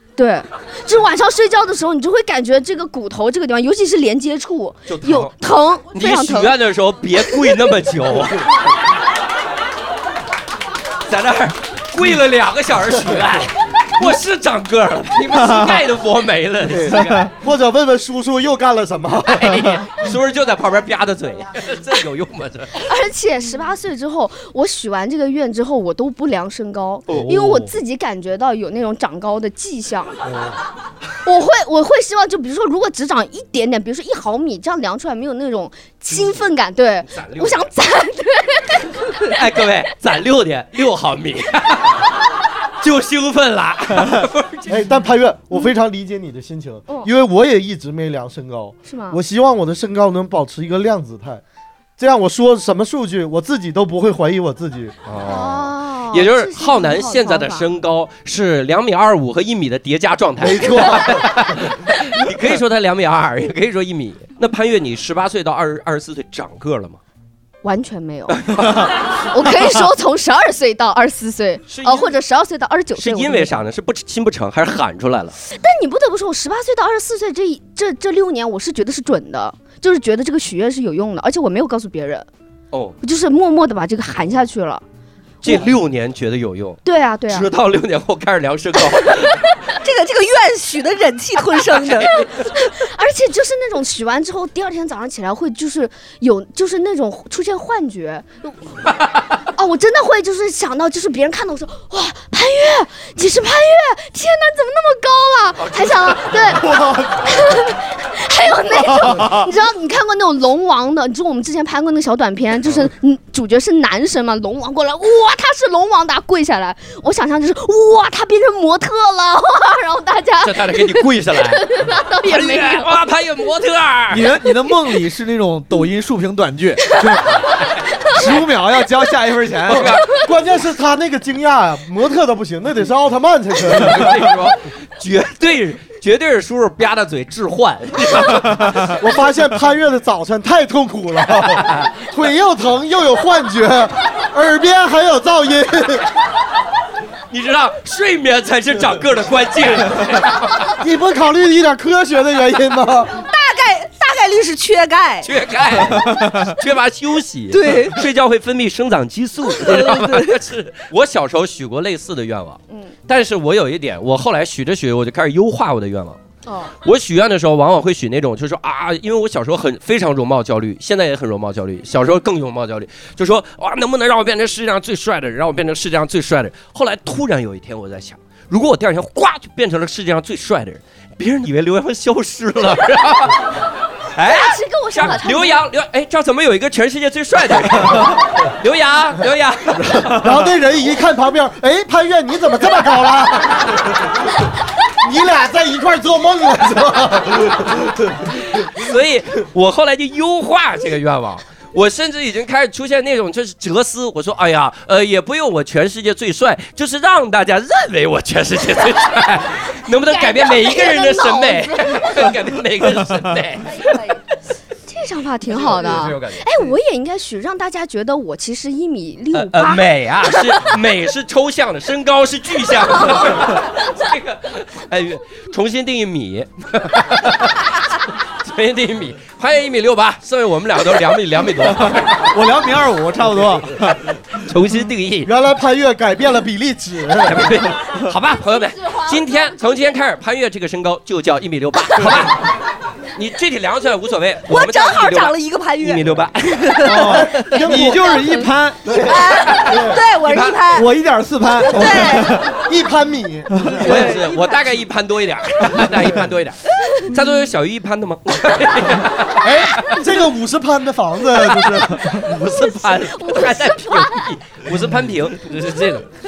对，就是晚上睡觉的时候，你就会感觉这个骨头这个地方，尤其是连接处就疼有疼，你非常许疼。愿的时候别跪那么 久，在那儿跪了两个小时许愿， 我是长个儿了， 你们膝盖都磨没了，膝盖 或者问问叔叔又干了什么？ 是不是就在旁边吧嗒嘴？ 这有用吗？这 而且十八岁之后，我许完这个愿之后，我都不量身高，哦因为我自己感觉到有那种长高的迹象。哦 我会我会希望，就比如说，如果只长一点点，比如说一毫米，这样量出来没有那种兴奋感。对，攒六我想攒， 哎，各位攒六点六毫米。 就兴奋了，不是这哎，但潘越，我非常理解你的心情嗯，因为我也一直没量身高，是吗？我希望我的身高能保持一个量姿态，这样我说什么数据，我自己都不会怀疑我自己。哦也就是浩南现在的，身高是两米二五和一米的叠加状态，没错， 你可以说他两米二，也可以说一米。那潘越，你十八岁到二十二十四岁长个了吗？完全没 有。 我可以说从十二岁到二十四 岁，呃，或者十二岁到二十九是岁，因我都没为啥呢？是不亲不成，还是喊出来了？但你不得不说，我十八岁到二十四岁这一这这六年，我是觉得是准的，就是觉得这个许愿是有用的，而且我没有告诉别人，哦，我就是默默的把这个含下去了。这六年觉得有用，对啊，对啊直，到六年后开始量身高。这个这个愿许的忍气吞声的， 而且就是那种许完之后，第二天早上起来会就是有就是那种出现幻 觉。哦，我真的会就是想到，就是别人看到我说哇，潘越，你是潘越，天哪，你怎么那么哦高了？还想到对， 还有那种，你知道你看过那种龙王的？你知道我们之前拍过那个小短 片，就是嗯，主角是男神嘛，龙王过来，哇，他是龙王，大家跪下来。我想象就是哇，他变成模特了，哇， 然后大家这大家给你跪下来， 哎那倒也没有。哇，他有模 特儿，你的你的梦里是那种抖音竖屏短剧，十五秒要交下一份钱，关键是他那个惊讶呀，模特都不行，那得是奥特曼才可以。我跟你 说，绝对绝对是叔叔吧嗒嘴置换， 我发现潘越的早晨太痛苦了， 腿又疼又有幻觉，耳边还有噪 音。你知道睡眠才是长个儿的关键。 你不考虑一点科学的原因 吗？大概大概率是缺钙。缺钙，缺乏休息，对，睡觉会分泌生长激素。是 我小时候许过类似的愿望，嗯，但是我有一点，我后来许着许着，我就开始优化我的愿望。哦我许愿的时候，往往会许那种，就是说啊，因为我小时候很非常容貌焦虑，现在也很容貌焦虑，小时候更容貌焦虑，就说哇，能不能让我变成世界上最帅的人，让我变成世界上最帅的人。后来突然有一天，我在想，如果我第二天哗就变成了世界上最帅的人，别人以为刘洋消失 了。哎，其实跟我想法差不多。刘洋，刘哎，这儿怎么有一个全世界最帅的人？ 刘洋，刘洋，然后那人一看旁边，哎，潘越你怎么这么高了？ 你俩在一块儿做梦了是吧？所以我后来就优化这个愿望。我甚至已经开始出现那种就是哲思，我说哎呀，呃，也不用我全世界最帅，就是让大家认为我全世界最帅，能不能改变每一个人的审美？ 改变每一个人的审 美，这个想法挺好的。这种感觉。哎，我也应该许让大家觉得我其实一米六呃八、呃，美啊，是 美是抽象的，身高是具象的。 这个，哎，重新定义米， 重新定义米。潘越一米六八，剩下我们俩都两米两米多。 我两米二五差不多。 重新定义，原来潘越改变了比例 尺，好吧，朋友们，今 天从今天开始，潘越这个身高就叫一米六八，好吧？你具体量出来无所谓，我们正好长了一一个潘一越，米六八，听哦你就是一潘，对，我是一潘，我一点四潘，对， 一潘米，我也是，我大概一潘多一点儿， 大概一潘多一点 儿。在座有小于一潘的吗？ 哎，这个五十潘的房子就是五十潘，还在平地，五十潘平，就是这种。